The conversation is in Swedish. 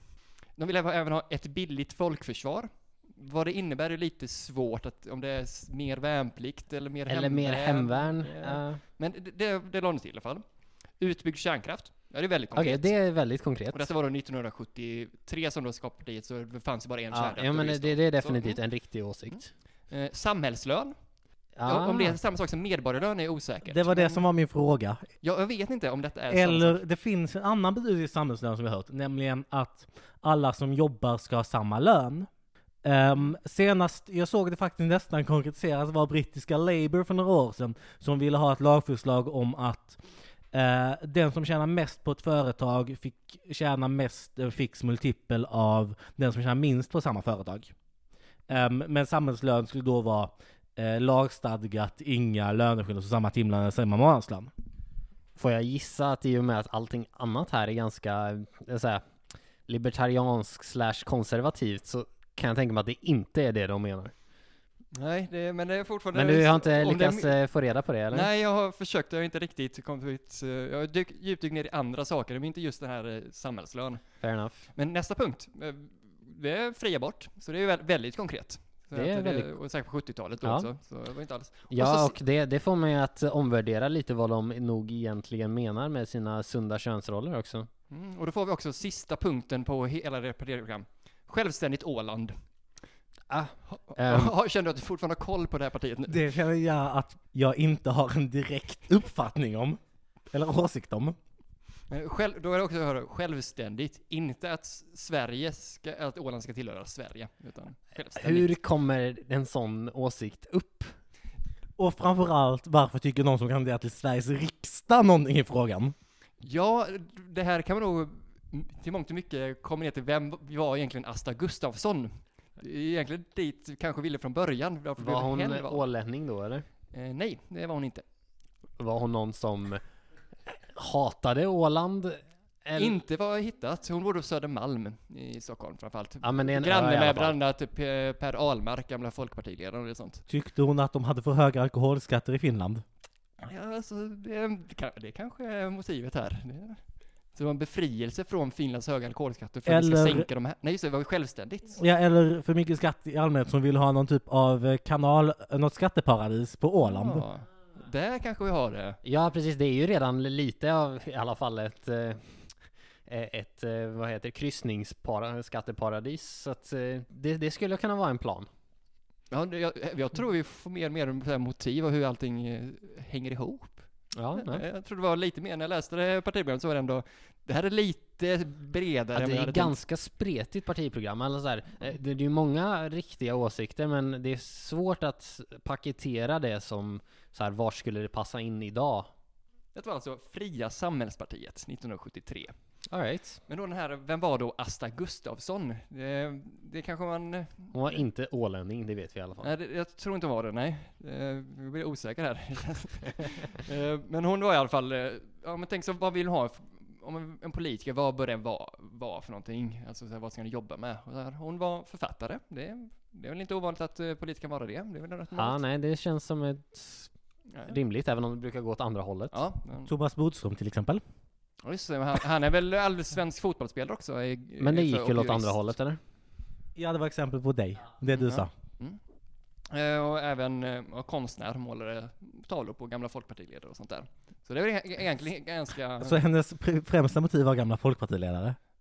De vill även även ha ett billigt folkförsvar. Vad det innebär är lite svårt att om det är s- mer värnplikt eller mer Eller mer hemvärn. eh. Men det, det, det la de till i alla fall. Utbyggd kärnkraft. Ja, det är väldigt Okej, konkret. det är väldigt konkret. Och detta var då 1973 som då skapade partiet så det fanns ju bara en Ja, kärnreaktor ja, men det, just då. det är Så, definitivt en riktig åsikt. mm. eh, samhällslön. Ja, Ah. Om det är samma sak som medborgarlön är osäkert. Det var det Men som var min fråga. Jag, jag vet inte om detta är samma Eller sak. det finns en annan betydelse i samhällslön som vi har hört, nämligen att alla som jobbar ska ha samma lön. Eh, Ehm, senast jag såg det faktiskt nästan konkretiseras var brittiska Labour för några år sedan som ville ha ett lagförslag om att eh, den som tjänar mest på ett företag fick tjäna mest en fix multipel av den som tjänar minst på samma företag. Ehm, men samhällslön skulle då vara eh, lagstadgat, inga löneskillnader, så samma timlön eller samma månadslön. Får jag gissa att i och med att allting annat här är ganska, jag säga, libertariansk slash konservativt så kan jag tänka mig att det inte är det de menar. Nej, det, men det är fortfarande... Men du har inte om det- lyckats eh, få reda på det eller? Nej, jag har försökt, jag har inte riktigt kommit... eh, Jag har dykt, djupdykt ner i andra saker, men inte just den här eh, samhällslön. Fair enough. Men nästa punkt, eh, det är fria bort, så det är ju vä- väldigt konkret. Så Det är att väldigt- Och säkert på 70-talet då Ja. också, så det var inte alls... Ja, så- och det, det får mig att omvärdera lite vad de nog egentligen menar med sina sunda könsroller också. Mm, och då får vi också sista punkten på hela det partiprogram. Självständigt Åland. Ah, Ha- ehm. ha- Känner du att du fortfarande har koll på det här partiet nu? Det känner jag att jag inte har en direkt uppfattning om, eller åsikt om. Men Själv, då är det också hör, självständigt, inte att s- Sverige ska, att Åland ska tillhöra Sverige, utan självständigt. Hur kommer en sån åsikt upp? Och framförallt, varför tycker någon som kandiderar till Sveriges riksdag någonting i frågan? Ja, det här kan man nog mm, till mångt och mycket komma ner till vem var egentligen Asta Gustafsson? Det är Egentligen dit vi kanske ville från början. varför Var blev hon hen eh, vald. ålänning då eller? Eh, nej, det var hon inte. Var hon någon som hatade Åland? Eller- Inte vad jag hittat. Hon bor på Södermalm i Stockholm framförallt. Ja, men det är en ö i Granne alla med bland fall. annat P- Per Ahlmark, gamla folkpartiledaren och sånt. Tyckte hon att de hade för höga alkoholskatter i Finland? Ja, alltså, det, det, kan- det kanske är motivet här. Det, så det var en befrielse från Finlands höga alkoholskatter för att vi Eller- ska sänka de här. Nej, just det, det var ju självständigt. Ja, eller för mycket skatt i allmänhet som vill ha någon typ av eh, kanal, något skatteparadis på Åland. Ja, där kanske vi har det. Ja, precis. Det är ju redan lite av i alla fall ett, eh, ett eh, vad heter det, kryssningsskatteparadis. Så att eh, det, det skulle kunna vara en plan. Ja, det- jag, jag tror vi får mer och mer så här motiv och hur allting eh, hänger ihop. Ja, ja. Jag tror det var lite mer, när jag läste det partiprogrammet så var det ändå, det här är lite bredare Att än vad det jag är hade tänkt. ganska spretigt partiprogram. Eller så här, eh, det, det är ju många riktiga åsikter, men det är svårt att paketera det som så här, var skulle det passa in idag? Det var alltså Fria Samhällspartiet 1973. All right. Men då den här, vem var då Asta Gustafsson? Det, det kanske man... Hon var inte ålänning, det vet vi i alla fall. Nej, det, jag tror inte hon var det, nej. Eh, Jag blir osäker här. Eh, men hon var i alla fall, eh, ja men tänk så, vad vill hon ha? f- Om en- en politiker, vad bör den vara, vara för någonting? Alltså så här, vad ska den jobba med? Och så här, hon var författare. Det, det är väl inte ovanligt att eh, politiker kan vara det? Det är väl rätt Ja, vanligt? nej, det känns som ett Nej. rimligt, även om det brukar gå åt andra hållet. Ja, men- Thomas Bodström till exempel. ja, just det, men han, han är väl allsvensk fotbollsspelare också? i- Men det för- gick och väl åt andra jurist. hållet, eller? Ja, det var exempel på dig. Det du Ja. sa. Eh, Och även eh, ja, konstnär, målare, tavlor på gamla folkpartiledare och sånt där. Så det är väl e- egentligen ganska... Så hennes pr- främsta motiv var gamla folkpartiledare?